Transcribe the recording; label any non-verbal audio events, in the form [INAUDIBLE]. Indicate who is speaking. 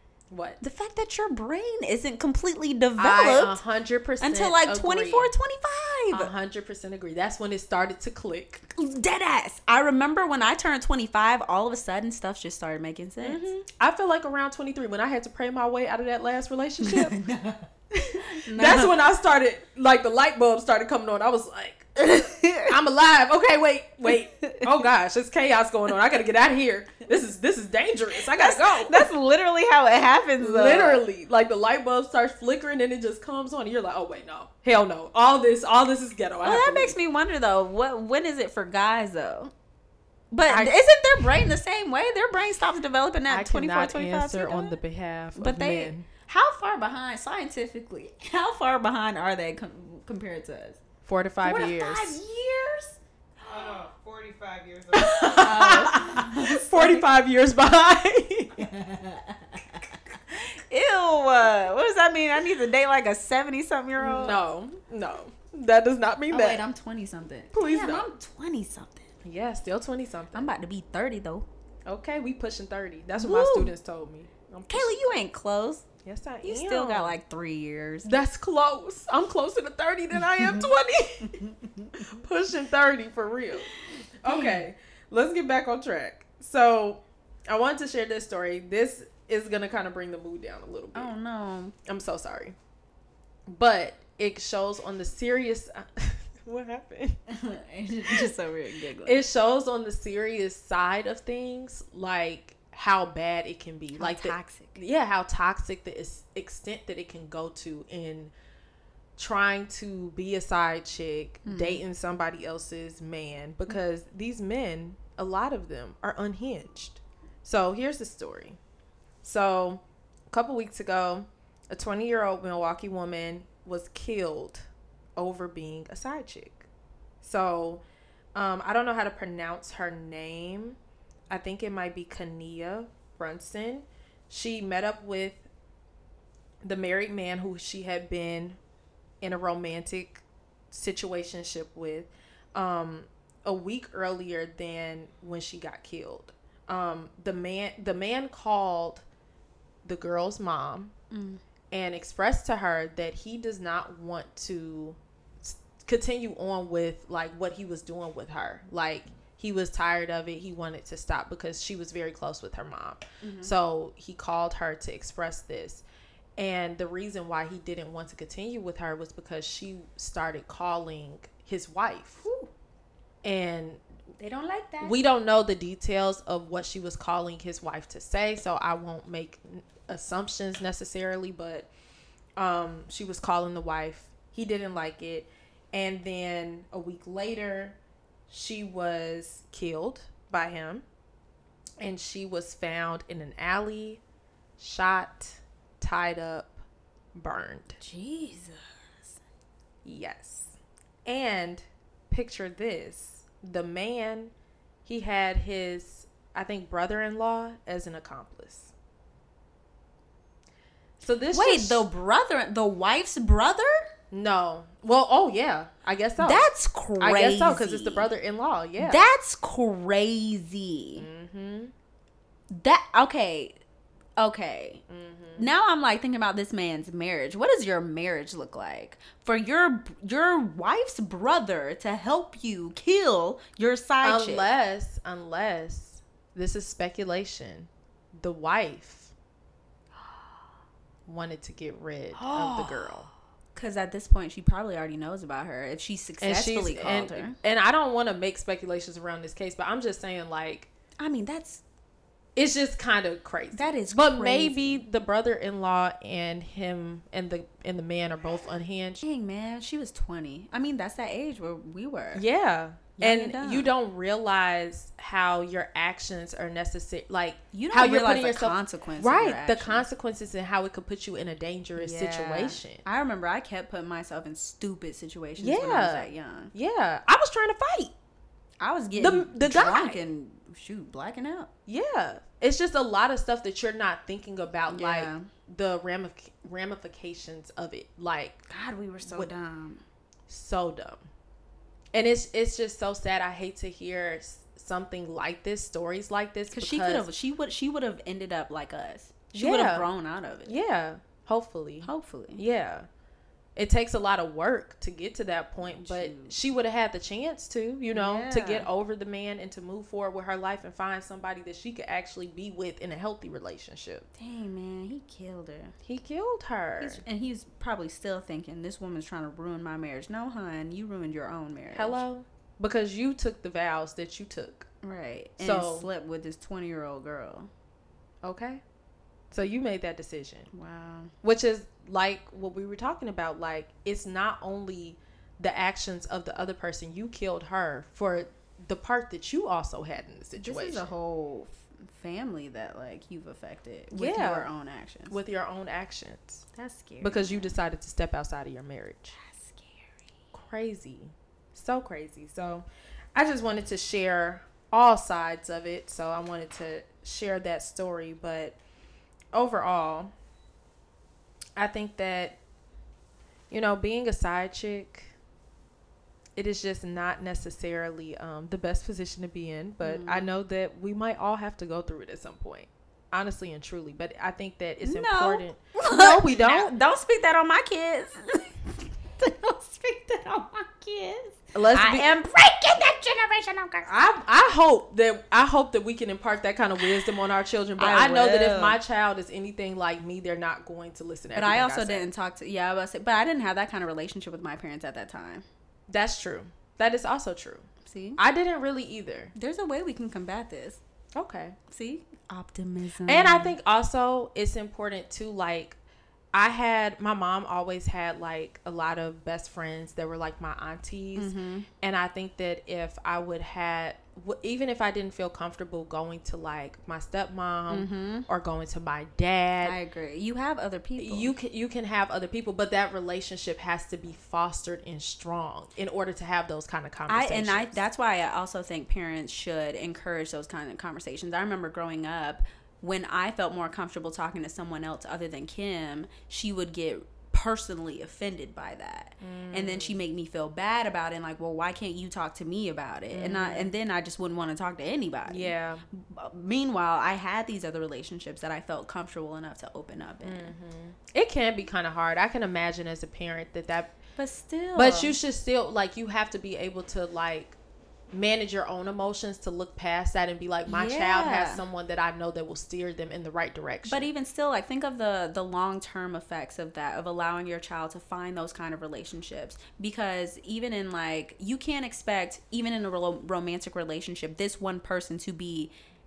Speaker 1: what?
Speaker 2: the fact that your brain isn't completely developed
Speaker 1: [LAUGHS] I 100%
Speaker 2: until like
Speaker 1: agree.
Speaker 2: 24, 25.
Speaker 1: 100% agree. That's when it started to click.
Speaker 2: Dead ass. I remember when I turned 25, all of a sudden stuff just started making [LAUGHS] sense.
Speaker 1: I feel like around 23, when I had to pray my way out of that last
Speaker 2: [LAUGHS]
Speaker 1: relationship, [LAUGHS] that's when I started, like the light bulb started coming on. I was like, [LAUGHS] I'm alive. Okay, wait,
Speaker 2: [LAUGHS]
Speaker 1: wait. Oh gosh, there's chaos going on. I gotta get out of here. This is this is dangerous. I gotta go.
Speaker 2: That's literally how it happens. Though.
Speaker 1: literally like the light bulb starts flickering and it just comes on and you're like oh wait no hell no all this all this is ghetto I
Speaker 2: Well,
Speaker 1: have
Speaker 2: that
Speaker 1: to
Speaker 2: makes
Speaker 1: leave.
Speaker 2: me wonder though. What when is it for guys though? But
Speaker 1: I-
Speaker 2: isn't their brain the same way? Their brain stops developing at 24, 25. too, though?
Speaker 1: behalf
Speaker 2: but they how far behind scientifically? [LAUGHS] How far behind are they com- compared to us?
Speaker 1: four to five
Speaker 2: Four to Five years.
Speaker 3: Oh, 45 years old.
Speaker 1: [LAUGHS] 45 years behind
Speaker 2: [LAUGHS] Ew. Uh, what does that mean? I need to date like a 70 something year old?
Speaker 1: no no that does not mean
Speaker 2: Oh,
Speaker 1: that
Speaker 2: wait, I'm 20 something.
Speaker 1: Please
Speaker 2: Damn,
Speaker 1: don't.
Speaker 2: I'm 20 something.
Speaker 1: yeah still 20 something
Speaker 2: I'm about to be 30 though.
Speaker 1: okay we pushing 30 that's what my
Speaker 2: Woo.
Speaker 1: students told me I'm
Speaker 2: Kayla, you ain't close.
Speaker 1: yes I
Speaker 2: You
Speaker 1: am
Speaker 2: still got like three years.
Speaker 1: that's close I'm closer to 30 than I
Speaker 2: [LAUGHS]
Speaker 1: am 20 pushing 30 for real okay let's get back on track so i wanted to share this story this is gonna kind of bring the mood down a little bit
Speaker 2: Oh no.
Speaker 1: i'm so sorry but it shows on the serious [LAUGHS] what happened
Speaker 2: [LAUGHS] just over here giggling.
Speaker 1: it shows on the serious side of things like how bad it can be like the-
Speaker 2: toxic.
Speaker 1: yeah how toxic the is- extent that it can go to in trying to be a side chick dating somebody else's man because these men a lot of them are unhinged so here's the story so a couple weeks ago a 20 year old milwaukee woman was killed over being a side chick so um, i don't know how to pronounce her name i think it might be kania brunson she met up with the married man who she had been in a romantic situationship with um, a week earlier than when she got killed. Um, the man the man called the girl's mom and expressed to her that he does not want to s- continue on with like what he was doing with her. Like he was tired of it. He wanted to stop because she was very close with her mom. So he called her to express this. And the reason why he didn't want to continue with her was because she started calling his wife. And
Speaker 2: They don't like that.
Speaker 1: we don't know the details of what she was calling his wife to say, so I won't make n- assumptions necessarily, but um, she was calling the wife. He didn't like it. And then a week later, she was killed by him. And she was found in an alley, shot, tied up, burned.
Speaker 2: Jesus.
Speaker 1: Yes. And picture this the man, he had his, I think, brother in law as an accomplice. So this
Speaker 2: Wait,
Speaker 1: just-
Speaker 2: the brother, the wife's brother?
Speaker 1: no. Well, oh yeah, I guess so.
Speaker 2: That's crazy.
Speaker 1: I guess so because it's the brother in law. Yeah.
Speaker 2: That's crazy.
Speaker 1: mm-hmm.
Speaker 2: That okay, okay.
Speaker 1: Mm-hmm.
Speaker 2: Now I'm like thinking about this man's marriage. What does your marriage look like for your your wife's brother to help you kill your side chick?
Speaker 1: Unless, unless this is speculation,
Speaker 2: [GASPS]
Speaker 1: the wife wanted to get rid of the girl.
Speaker 2: Because at this point, she probably already knows about her if she
Speaker 1: and she's
Speaker 2: successfully called
Speaker 1: and,
Speaker 2: her.
Speaker 1: and I don't want to make speculations around this case, but I'm just saying like
Speaker 2: I mean, that's
Speaker 1: it's just kind of crazy.
Speaker 2: that is.
Speaker 1: but
Speaker 2: crazy.
Speaker 1: maybe the brother-in-law and him and the and the man are both unhinged.
Speaker 2: Dang man, she was twenty. I mean, that's that age where we were.
Speaker 1: Yeah.
Speaker 2: Young and dumb.
Speaker 1: and you don't realize how your actions are necessary, like
Speaker 2: You don't
Speaker 1: how
Speaker 2: realize the consequences of your
Speaker 1: right? The
Speaker 2: actions.
Speaker 1: consequences and how it could put you in a dangerous
Speaker 2: Yeah.
Speaker 1: situation.
Speaker 2: I remember I kept putting myself in stupid situations when I was
Speaker 1: Yeah.
Speaker 2: that young.
Speaker 1: yeah, I was trying to fight.
Speaker 2: I was getting
Speaker 1: the
Speaker 2: drunk
Speaker 1: guy.
Speaker 2: and shoot, blacking out.
Speaker 1: Yeah, it's just a lot of stuff that you're not thinking about,
Speaker 2: Yeah.
Speaker 1: like the ramif- ramifications of it. Like
Speaker 2: God, we were so
Speaker 1: What-
Speaker 2: dumb.
Speaker 1: so dumb, and it's it's just so sad. I hate to hear s- something like this, stories like this,
Speaker 2: Because she could have, she would, she would have ended up like us. She would
Speaker 1: Yeah.
Speaker 2: have grown out of it.
Speaker 1: Yeah, hopefully,
Speaker 2: Hopefully.
Speaker 1: yeah. It takes a lot of work to get to that point, but
Speaker 2: Shoot.
Speaker 1: she would have had the chance to, you know, to
Speaker 2: Yeah.
Speaker 1: get over the man and to move forward with her life and find somebody that she could actually be with in a healthy relationship.
Speaker 2: Dang man, he killed her.
Speaker 1: He killed her.
Speaker 2: He's, and he's probably still thinking this woman's trying to ruin my marriage. No, hun, you ruined your own marriage.
Speaker 1: Hello? Because you took the vows that you took.
Speaker 2: Right. And
Speaker 1: So-
Speaker 2: slept with this twenty-year-old girl.
Speaker 1: Okay. So you made that decision,
Speaker 2: Wow.
Speaker 1: which is like what we were talking about. Like, it's not only the actions of the other person, you killed her for the part that you also had in the
Speaker 2: This
Speaker 1: situation.
Speaker 2: is a whole f- family that like you've affected with
Speaker 1: Yeah.
Speaker 2: your own actions.
Speaker 1: with your own actions
Speaker 2: that's scary.
Speaker 1: because you decided to step outside of your marriage.
Speaker 2: that's scary.
Speaker 1: Crazy. So crazy. So I just wanted to share all sides of it. So I wanted to share that story. But overall, I think that, you know, being a side chick, it is just not necessarily um, the best position to be in. But I
Speaker 2: Mm-hmm.
Speaker 1: know that we might all have to go through it at some point, honestly and truly. But I think that it's
Speaker 2: No. [LAUGHS]
Speaker 1: important. No, we don't.
Speaker 2: Don't, don't speak that on my kids. [LAUGHS] don't speak that on my kids.
Speaker 1: Let's
Speaker 2: I
Speaker 1: be,
Speaker 2: am breaking that generational curse.
Speaker 1: I I hope that I hope that we can impart that kind of wisdom on our children. But I,
Speaker 2: I
Speaker 1: know that if
Speaker 2: will.
Speaker 1: my child is anything like me, they're not going to listen. To
Speaker 2: But I
Speaker 1: everything
Speaker 2: also
Speaker 1: say.
Speaker 2: didn't talk to yeah, I was, but I didn't have that kind of relationship with my parents at that time.
Speaker 1: That's true. That is also true.
Speaker 2: See,
Speaker 1: I didn't really either.
Speaker 2: there's a way we can combat this.
Speaker 1: Okay.
Speaker 2: See, optimism.
Speaker 1: And I think also it's important to like I had my mom always had like a lot of best friends that were like my aunties
Speaker 2: Mm-hmm.
Speaker 1: and I think that if I would had w- even if I didn't feel comfortable going to like my stepmom or going to my dad
Speaker 2: Mm-hmm. I agree. You have other people.
Speaker 1: you can you can have other people but that relationship has to be fostered and strong in order to have those kind of
Speaker 2: I
Speaker 1: conversations
Speaker 2: and I that's why I also think parents should encourage those kind of conversations. I remember growing up when I felt more comfortable talking to someone else other than Kim, she would get personally offended by that. And then she made me feel bad about it and like, "Well, why can't you talk to me about it?" And I and then I just wouldn't want to talk to anybody. Uh,
Speaker 1: yeah
Speaker 2: Meanwhile, I had these other relationships that I felt comfortable enough to open up in.
Speaker 1: it can be kind of hard i can imagine as a parent that that
Speaker 2: But still
Speaker 1: but you should still like you have to be able to like manage your own emotions to look past that and be like my child has
Speaker 2: Yeah.
Speaker 1: someone that i know that will steer them in the right direction
Speaker 2: But e even still, like think of the the long term effects of that of allowing your child to find those kind of relationships because even in like you can't expect even in a relo- romantic relationship this one person to be